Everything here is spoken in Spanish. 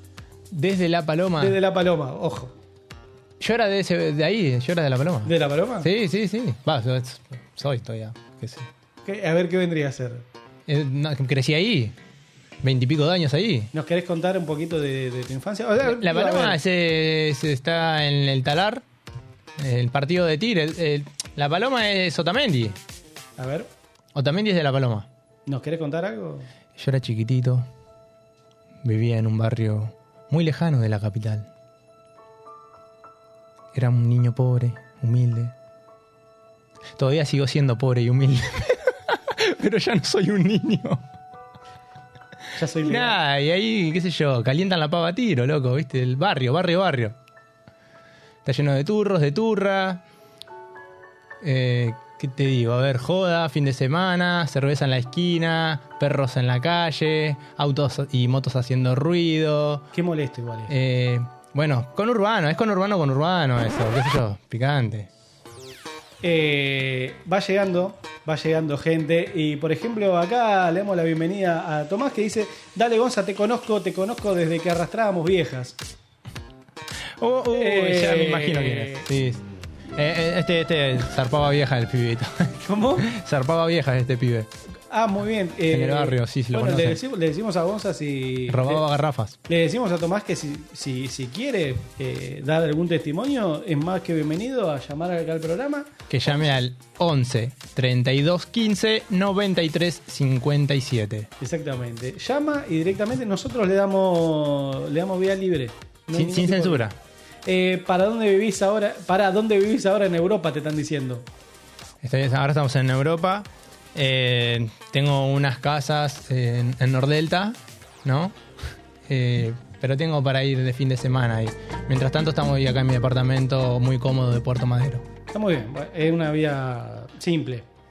Desde La Paloma. Desde La Paloma, ojo. Yo era de, ese, de ahí, yo era de La Paloma. ¿De La Paloma? Sí, sí, sí. Va, yo- soy todavía. qué sé. ¿Qué? A ver qué vendría a ser. Eh, no, crecí ahí. Veintipico de años ahí. ¿Nos querés contar un poquito de, de tu infancia? O sea, La digo, a Paloma ver, se, se está en el talar, el partido de tir. el- el- la Paloma es Otamendi. A ver, Otamendi es de La Paloma. ¿nos querés contar algo? Yo era chiquitito, vivía en un barrio muy lejano de la capital. Era un niño pobre, humilde. Todavía sigo siendo pobre y humilde, pero ya no soy un niño. Ya soy legal. Nah, y ahí, qué sé yo, calientan la pava a tiro, loco, ¿viste? El barrio, barrio, barrio. Está lleno de turros, de turra. Eh, ¿Qué te digo? A ver, joda, fin de semana, cerveza en la esquina, perros en la calle, autos y motos haciendo ruido. Qué molesto igual es. Eh, bueno, con urbano, es con urbano, con urbano eso, qué sé yo, picante. Eh, va llegando, va llegando gente. Y por ejemplo, acá le damos la bienvenida a Tomás que dice: Dale, Gonza, te conozco, te conozco desde que arrastrábamos viejas. Oh, oh, Eh, ya me imagino quién es. Sí. Eh, eh, este, este, zarpaba vieja el pibito. ¿Cómo? zarpaba vieja este pibe. Ah, muy bien. En el barrio, sí, sí, lo bueno, le conocen. decimos, le decimos a Gonza si. Robaba le, garrafas. le decimos a Tomás que si, si, si quiere eh, dar algún testimonio, es más que bienvenido a llamar acá al programa. Que llame al 11 32 15 93 57. Exactamente. Llama y directamente nosotros le damos le damos vía libre. No hay sin ningún sin tipo de- censura. Eh, ¿Para dónde vivís ahora? ¿Para dónde vivís ahora en Europa? Te están diciendo. Está bien, ahora estamos en Europa. Eh, tengo unas casas en, en Nordelta, ¿no? Eh, pero tengo para ir de fin de semana ahí. Mientras tanto, estamos hoy acá en mi departamento muy cómodo de Puerto Madero. Está muy bien. bueno, Es una vía simple.